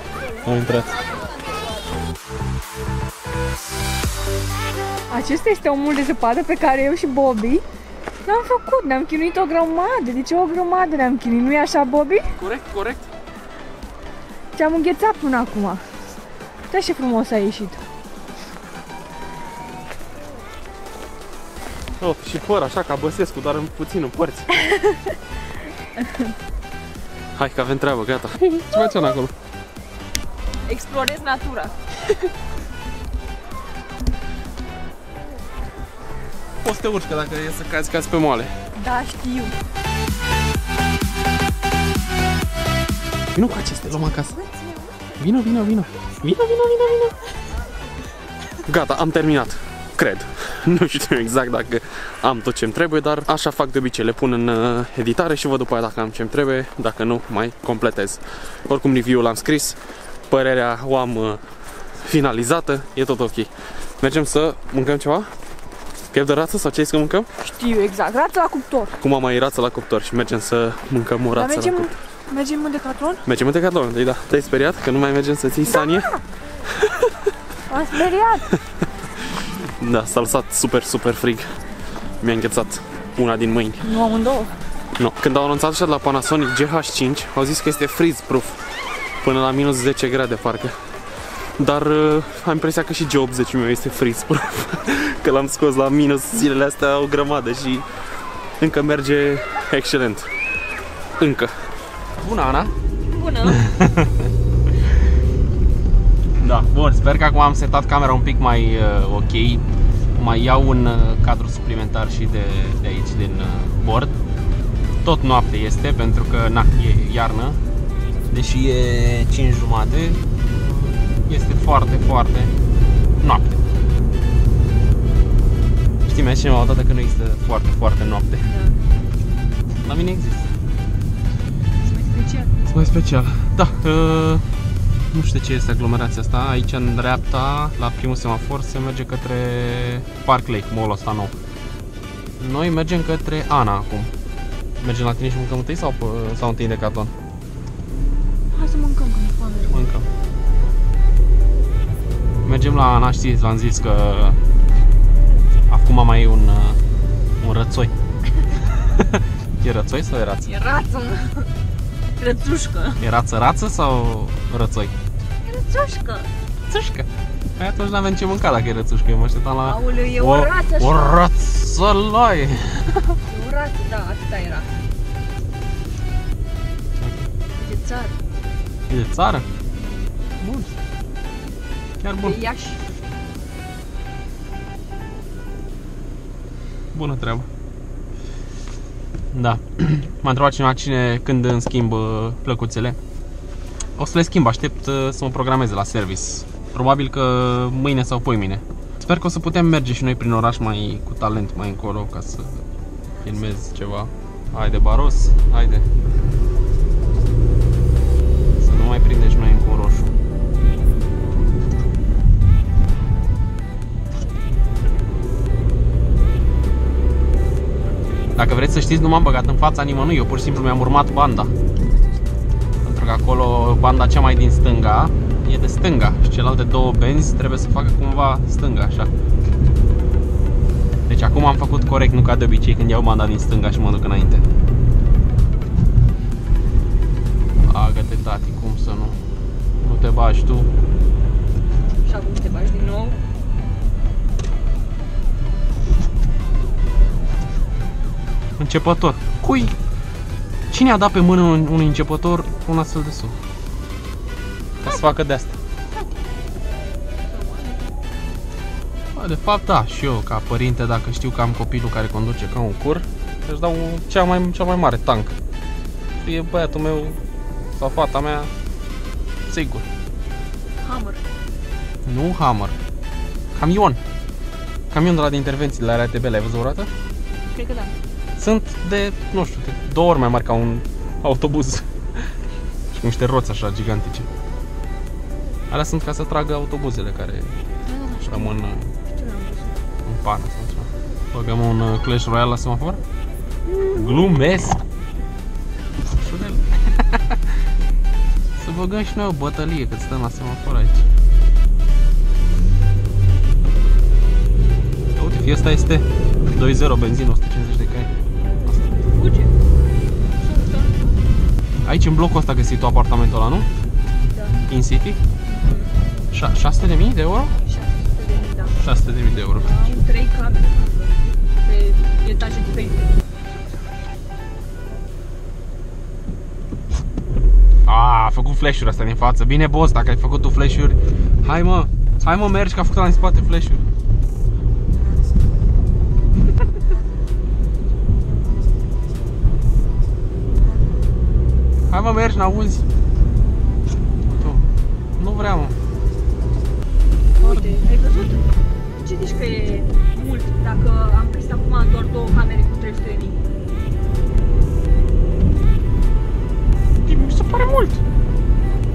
au intrat. Acesta este omul de zăpadă pe care eu și Bobby l-am făcut. Ne-am chinuit o grămadă. Deci o grămadă ne-am chinuit. Nu-i așa, Bobby? Corect, corect. Ce-am înghețat până acum. Uite ce frumos a ieșit. Oh, și păr așa ca Băsescu, dar în puțin în părți. Hai că avem treabă, gata. Ce facem acolo? Explorez natura. Poți să te urci, că dacă e să cazi, cazi pe moale. Da, știu. Vino cu aceste, luăm acasă. Vino, vino, vino. Vino, vino, vino, vino. Gata, am terminat. Cred. Nu știu exact dacă am tot ce-mi trebuie, dar așa fac de obicei. Le pun în uh, editare și văd după aia dacă am ce-mi trebuie. Dacă nu, mai completez. Oricum, review-ul l-am scris. Părerea o am uh, finalizată. E tot ok. Mergem să mâncăm ceva? Piept de rață sau ce ai că mâncăm? Știu exact. Rață la cuptor. Cum am mai rață la cuptor și mergem să mâncăm o Dar rață la mergem, cuptor. mergem în Decathlon? Mergem în Decathlon, deci da. Te-ai speriat că nu mai mergem să ții sanie? Am speriat. Da, s-a lăsat super, super frig. Mi-a înghețat una din mâini. Nu am două. No. Când au anunțat așa de la Panasonic GH5, au zis că este freeze proof. Până la minus 10 grade, parcă. Dar uh, am impresia că și G80 meu este freeze proof. că l-am scos la minus zilele astea o grămadă și încă merge excelent. Încă. Bună, Ana! Bună! Da, bun, sper că acum am setat camera un pic mai uh, ok. mai iau un uh, cadru suplimentar și de, de aici, din uh, bord. Tot noapte este, pentru că na, e iarnă. Deși e 5 jumate, este foarte, foarte noapte. Știi, mi-a cineva odată că nu există foarte, foarte noapte. Da. La mine există. Mai special. Este mai special. Da, uh, nu știu de ce este aglomerația asta. Aici în dreapta, la primul semafor, se merge către Park Lake, mall ăsta nou. Noi mergem către Ana acum. Mergem la tine și mâncăm întâi sau, pe- sau întâi de carton? Hai să mâncăm când e foame. Mâncăm. Mergem la Ana, știți, v-am zis că acum mai e un, uh, un rățoi. e rățoi sau e rață? E rață, mă. Rățușcă. E rață rață sau rățoi? E rățușcă. Rățușcă. Păi atunci n-avem ce mânca dacă e rățușcă. Eu mă așteptam la Aoleu, e o rață o așa. rățăloaie. E o rață, da, atâta era. E de țară. E de țară? Bun. Chiar bun. De Iași. Bună treabă. Da. M-a întrebat cineva cine, când îmi schimb uh, plăcuțele. O să le schimb, aștept uh, să mă programeze la service. Probabil că mâine sau poimine. Sper că o să putem merge și noi prin oraș mai cu talent mai încolo ca să filmez ceva. Haide, Baros, haide. Dacă vreți să știți, nu m-am băgat în fața nimănui, eu pur și simplu mi-am urmat banda. Pentru că acolo banda cea mai din stânga e de stânga și celelalte două benzi trebuie să facă cumva stânga, așa. Deci acum am făcut corect, nu ca de obicei când iau banda din stânga și mă duc înainte. Agă-te, tati, cum să nu? Nu te bagi tu. Și acum te bagi din nou. Începător. Cui? Cine a dat pe mână un, unui începător un astfel de sub? Ca să facă de asta. Bă, de fapt, da, și eu, ca părinte, dacă știu că am copilul care conduce ca un cur, își dau un, cea mai, cel mai mare tank. Fie băiatul meu sau fata mea, sigur. Hammer. Nu Hammer. Camion. Camion de la de intervenții de la RATB, l-ai văzut o dată? Cred că da. Sunt de, nu știu, de două ori mai mari ca un autobuz. și cu niște roți așa gigantice. Alea sunt ca să tragă autobuzele care Da, da, da, știu. rămân uh, Știu, l-am văzut. în pană sau ceva. Băgăm un uh, Clash Royale la semafor? Glumesc! Șunel. să băgăm și noi o bătălie cât stăm la semafor aici. Ia Uite, fie asta este 2.0 benzină, 150 de cai. Asta. Fuge. Aici în blocul ăsta găsit tu apartamentul ăla, nu? Da. In City? 600 de mii de euro? 600 de mii, da. 600 de mii de euro. Am trei camere pe etaje diferite. A, a făcut flash-uri astea din față. Bine, boss, dacă ai făcut tu flash-uri, hai mă, hai mă, mergi că a făcut ăla din spate flash-uri. Hai mă, mergi, n-auzi? Tu. Nu vreau, mă. Uite, ai văzut? Ce zici că e mult dacă am găsit acum doar două camere cu 300 de mii? Mi se pare mult.